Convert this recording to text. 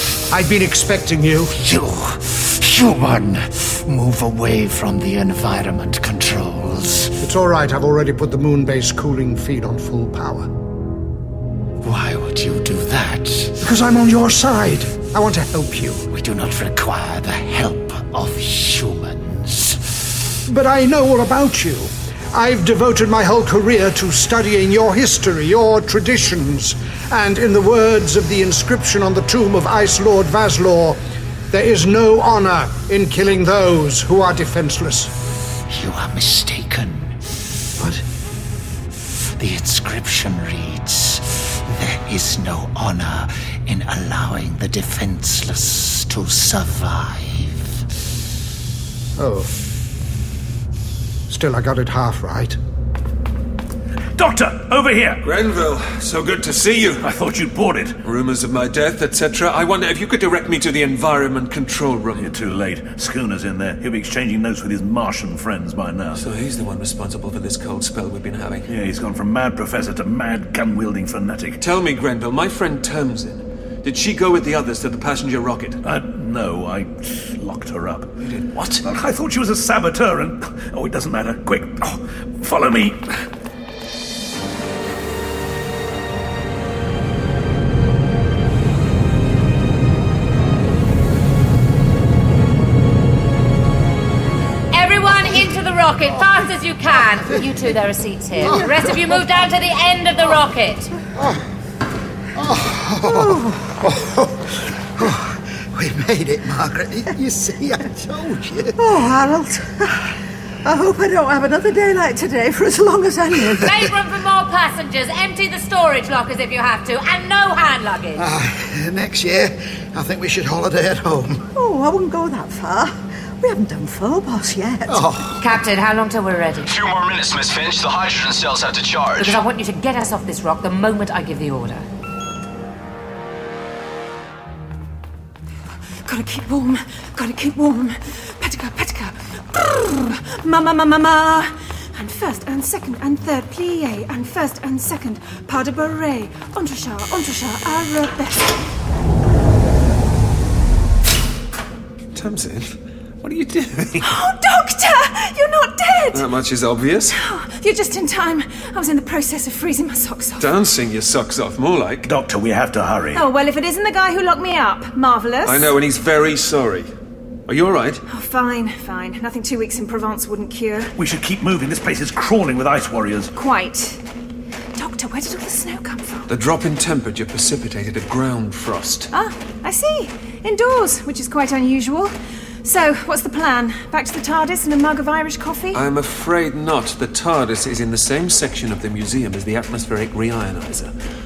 I've been expecting you. You, human, move away from the environment controls. It's all right, I've already put the moon base cooling feed on full power. Why would you do that? Because I'm on your side. I want to help you. We do not require the help of humans. But I know all about you. I've devoted my whole career to studying your history, your traditions, and in the words of the inscription on the tomb of Ice Lord Vaslor, There is no honor in killing those who are defenseless. You are mistaken. What? The inscription reads There is no honor in allowing the defenseless to survive. Oh. Still, I got it half right. Doctor, over here! Grenville, so good to see you. I thought you'd bought it. Rumors of my death, etc. I wonder if you could direct me to the environment control room. You're too late. Schooner's in there. He'll be exchanging notes with his Martian friends by now. So he's the one responsible for this cold spell we've been having. Yeah, he's gone from mad professor to mad gun wielding fanatic. Tell me, Grenville, my friend Tamsin, did she go with the others to the passenger rocket? Uh, no, I locked her up. You did what? I thought she was a saboteur and. Oh, it doesn't matter. Quick, oh, follow me. Everyone into the rocket, fast as you can. You two, there are seats here. The rest of you move down to the end of the rocket. Oh. We made it, Margaret. You- You see, I told you. Oh, Harold. I hope I don't have another day like today for as long as I live. Make room for more passengers. Empty the storage lockers if you have to, and no hand luggage. Ah, next year, I think we should holiday at home. Oh, I wouldn't go that far. We haven't done Phobos yet. Oh. Captain, how long till we're ready? Few more minutes, Miss Finch. The hydrogen cells have to charge. Because I want you to get us off this rock the moment I give the order. Gotta keep warm. Gotta keep warm. Petica, petica. Brrr. Ma, ma, ma, ma, ma. And first and second and third plie. And first and second pas de barre. Entrechat, entrechat, arabesque. Tamsin, what are you doing? Oh, doctor! You're not dead! that much is obvious. You're just in time. I was in the process of freezing my socks off. Dancing your socks off, more like. Doctor, we have to hurry. Oh, well, if it isn't the guy who locked me up. Marvellous. I know, and he's very sorry. Are you all right? Oh, fine, fine. Nothing two weeks in Provence wouldn't cure. We should keep moving. This place is crawling with ice warriors. Quite. Doctor, where did all the snow come from? The drop in temperature precipitated a ground frost. Ah, I see. Indoors, which is quite unusual. So, what's the plan? Back to the TARDIS and a mug of Irish coffee? I'm afraid not. The TARDIS is in the same section of the museum as the atmospheric reionizer.